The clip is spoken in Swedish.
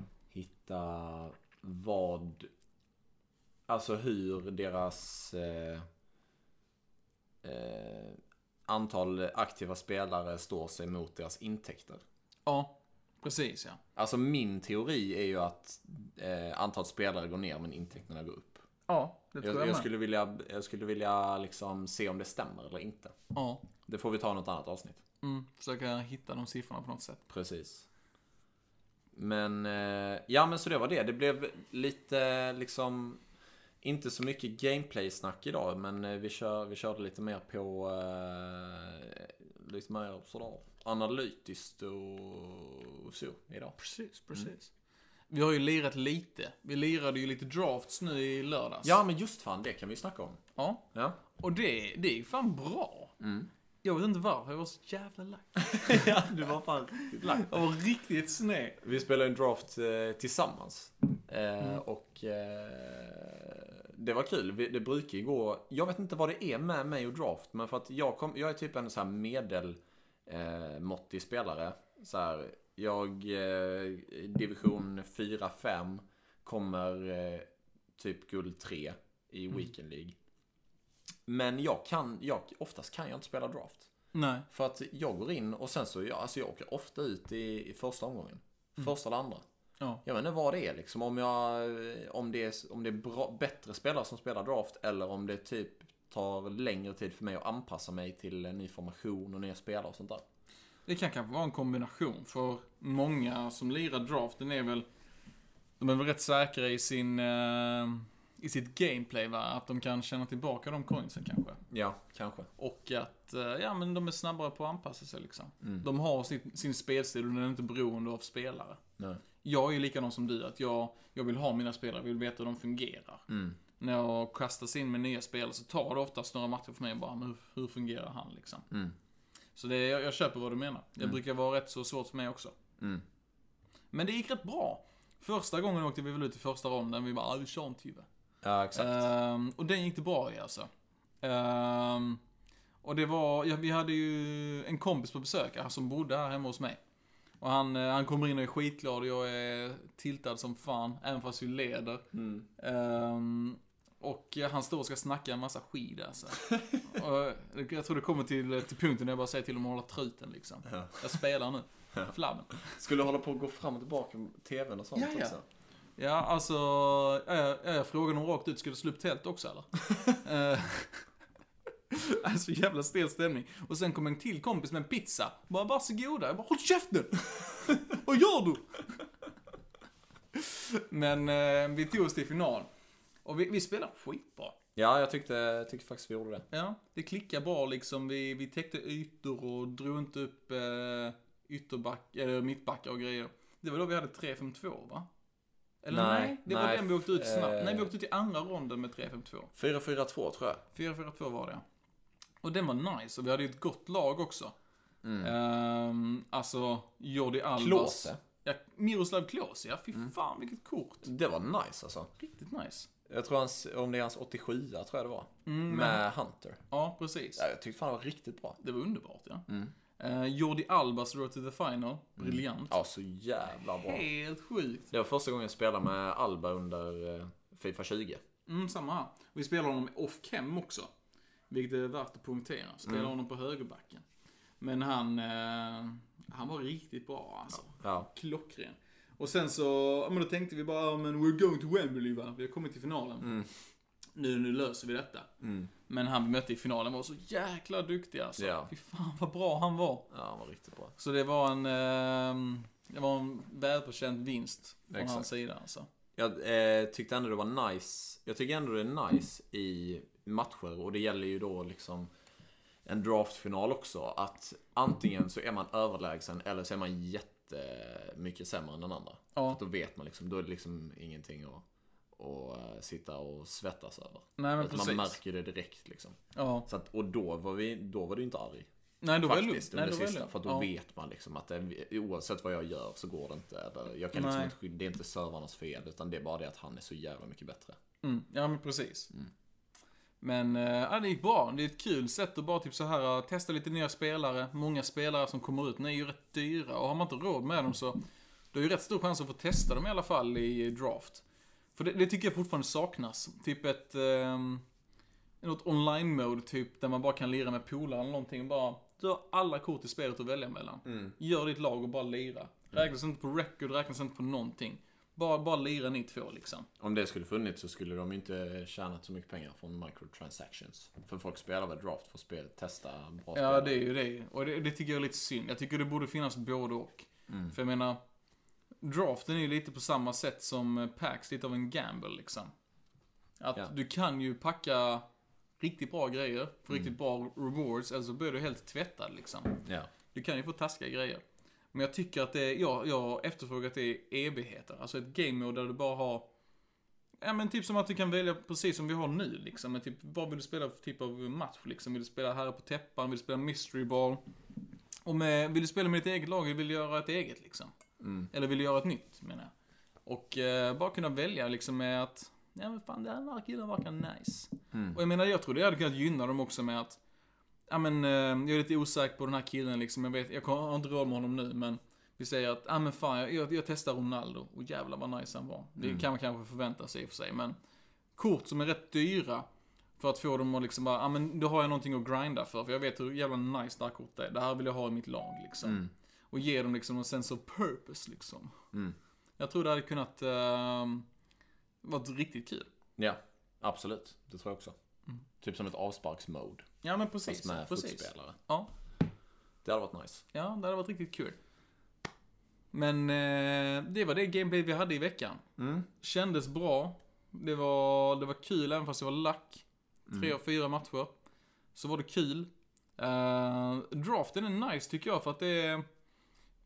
hitta vad, alltså hur deras eh, eh, antal aktiva spelare står sig mot deras intäkter. Ja, precis ja. Alltså min teori är ju att eh, antalet spelare går ner men intäkterna går upp. Ja, det tror jag, Jag, jag, med. skulle, vilja, jag skulle vilja liksom se om det stämmer eller inte. Ja, Det får vi ta i något annat avsnitt. mm, försöka hitta de siffrorna på något sätt. Precis. Men, eh, ja men så det var det. Det blev lite liksom inte så mycket gameplay-snack idag, men eh, vi, kör, vi körde lite mer på eh, lite mer sådär analytiskt och, och så idag. Precis, precis. Mm. Vi har ju lirat lite. Vi lirade ju lite drafts nu i lördags. Ja, men just fan, det kan vi snacka om. ja. Ja, Och det, det är ju fan bra. Jag vet inte varför, jag var så jävla lack. ja du var fan riktigt lack. Jag var riktigt sned. Vi spelade en draft eh, tillsammans. Eh, Och eh, det var kul. Vi, det brukar ju gå... Jag vet inte vad det är med mig och draft. Men för att jag, kom, jag är typ en så här medel eh, måttig spelare. Så här, jag eh, i division 4-5 kommer eh, typ guld 3 i Weekend League. Men jag kan, jag, oftast kan jag inte spela draft. Nej. För att jag går in och sen så, jag, alltså jag åker ofta ut i, i första omgången. Första eller andra. Ja. Jag vet inte vad det är liksom. Om, jag, om det är, om det är bra, bättre spelare som spelar draft eller om det typ tar längre tid för mig att anpassa mig till en ny formation och nya spelare och sånt där. Det kan kanske vara en kombination, för många som lirar draften är väl... De är väl rätt säkra i sin... eh, I sitt gameplay, va? Att de kan känna tillbaka de coinsen kanske. Ja, kanske. Och att, eh, ja men de är snabbare på att anpassa sig liksom. De har sin, sin spelstil och den är inte beroende av spelare. Nej. Jag är ju likadan som du, att jag, jag vill ha mina spelare, jag vill veta hur de fungerar. När jag kastas in med nya spelare så tar det oftast några matcher för mig bara, men hur, hur fungerar han liksom? Så det, jag, jag köper vad du menar. Det brukar vara rätt så svårt för mig också. Men det gick rätt bra. Första gången åkte vi väl ut i första ronden, vi bara, "Ah, vi kör en tyve. Ja, exakt. Ehm, och den gick det bra i alltså. Ehm, och det var, ja, vi hade ju en kompis på besök han som bodde här hemma hos mig. Och han, eh, han kommer in och är skitglad och jag är tiltad som fan, även fast vi leder. Ehm, och eh, han står och ska snacka en massa skid alltså. och eh, jag tror det kommer till, till punkten när jag bara säger till honom att hålla truten liksom. Jag spelar nu. Flabben. Skulle hålla på att gå fram och tillbaka med tvn och sånt Ja, ja. också. Ja, alltså, ja, ja, jag frågade honom rakt ut, ska du slå upp tält också eller? Eh, alltså jävla stel stämning. Och sen kom en till kompis med en pizza. Bara, varsågoda. Jag bara, håll käften! Vad gör du? Men eh, vi tog oss till final. Och vi, vi spelade skitbra. Ja, jag tyckte, jag tyckte faktiskt vi gjorde det. Ja, det klickade bra liksom. Vi, vi täckte ytor och drog inte upp eh, ytterback, eller mittbackar och grejer. Det var då vi hade 3-5-2 va? Eller nej, Nej, det var nej, den vi åkte ut eh. snabbt. Nej, vi åkte ut i andra ronden med 3-5-2. 4-4-2 tror jag. 4-4-2 var det. Och den var nice, och vi hade ju ett gott lag också. Ehm, alltså, Jordi Albas. Mm. Klose. Mm. Ja, Miroslav Klose, ja. Fy fan vilket kort. Det var nice alltså. Riktigt nice. Jag tror hans, om det är hans 87 tror jag det var. med Hunter. Ja, precis. Ja, Mm. jag tyckte fan det var riktigt bra. Det var underbart ja. Eh, Jordi Albas Road to the Final. Briljant. Mm. Ja, så jävla bra. Helt sjukt. Det var första gången jag spelade med Alba under eh, Fifa 20. Mm, samma här. Vi spelar honom off-cam också. Vilket är värt att poängtera. Spelar Mm. honom på högerbacken. Men han, eh, han var riktigt bra alltså. Ja. Klockren. Och sen så, ja, men då tänkte vi bara, ja, men we're going to Wembley va? Vi har kommit till finalen. Mm. Nu, nu löser vi detta. Men han vi mötte i finalen var så jäkla duktig alltså. Ja. Fy fan vad bra han var. ja, han var riktigt bra. Så det var en, eh, det var en välförtjänt vinst från Exakt. hans sida alltså. Jag eh, tyckte ändå det var nice. Jag tycker ändå det är nice i matcher och det gäller ju då liksom en draftfinal också. Att antingen så är man överlägsen eller så är man jättemycket sämre än den andra. Ja. För att då vet man liksom, då är det liksom ingenting att, att eh, sitta och svettas över. Nej, men Att precis. man märker det direkt liksom. Ja. Så att, och då var, vi, då var du inte arg. Nej, då var jag lugn. Faktiskt, Nej, under då var jag sista. lugn. För att då Ja. vet man liksom att det, oavsett vad jag gör så går det inte. Eller, jag kan liksom Nej. inte, skydda- det är inte servarnas fel, utan det är bara det att han är så jävla mycket bättre. Mm, ja, men precis. Men eh, ja, det gick bra. Det är ett kul sätt att bara typ så här eh, testa lite nya spelare. Många spelare som kommer ut, nu är ju rätt dyra och har man inte råd med dem så du har ju rätt stor chans att få testa dem i alla fall i draft. För det, det tycker jag fortfarande saknas. Typ ett... ehm, något online-mode typ där man bara kan lira med polare eller någonting och bara... Du har alla kort i spelet att välja mellan. Gör ditt lag och bara lira. Räknas inte på record, räknas inte på någonting. Bara, bara lira ni två liksom. Om det skulle funnits så skulle de ju inte tjänat så mycket pengar från microtransactions. För folk spelar väl draft för att spela, testa bra Ja, det är ju det. Och det, det tycker jag är lite synd. Jag tycker det borde finnas både och. Mm. För jag menar, draften är ju lite på samma sätt som eh, packs, lite av en gamble liksom. Att Ja. du kan ju packa riktigt bra grejer för Mm. riktigt bra rewards, eller så blir du helt tvättad liksom. Ja. Du kan ju få taskiga grejer. Men jag tycker att det, jag, jag har efterfrågat det i evigheter. Alltså ett game mode där du bara har, ja men typ som att du kan välja precis som vi har nu liksom. Men typ, vad vill du spela för typ av match liksom? Vill du spela herre på täppan? Vill du spela mystery ball? Och med, vill du spela med ditt eget lag? Eller vill du göra ett eget liksom? Eller vill du göra ett nytt menar jag. Och eh, bara kunna välja liksom med att, ja men fan den här killen verkar nice. Och jag menar jag tror det hade kunnat gynna dem också med att ja men, eh, jag är lite osäker på den här killen liksom. Jag, vet, jag kommer- har inte råd med honom nu, men vi säger att, ja men fan, jag, jag, jag testar Ronaldo. Och jävlar vad nice han var. Det kan man kanske förvänta sig i och för sig, men kort som är rätt dyra. För att få dem att liksom bara, ja men då har jag någonting att grinda för. För jag vet hur jävla nice det här kortet är. Det här vill jag ha i mitt lag liksom. Och ge dem liksom en sense of purpose liksom. Jag tror det hade kunnat eh, varit riktigt kul. Ja, absolut. Det tror jag också. Typ som ett avsparksmode. Ja men Mm. precis. Fast med precis. fotspelare. Ja, Det hade varit nice. ja, det hade varit riktigt kul. Men eh, det var det gameplay vi hade i veckan. Kändes bra. Det var, det var kul även fast jag var lack. Tre av fyra matcher. Så var det kul. Eh, draften är nice tycker jag för att det är...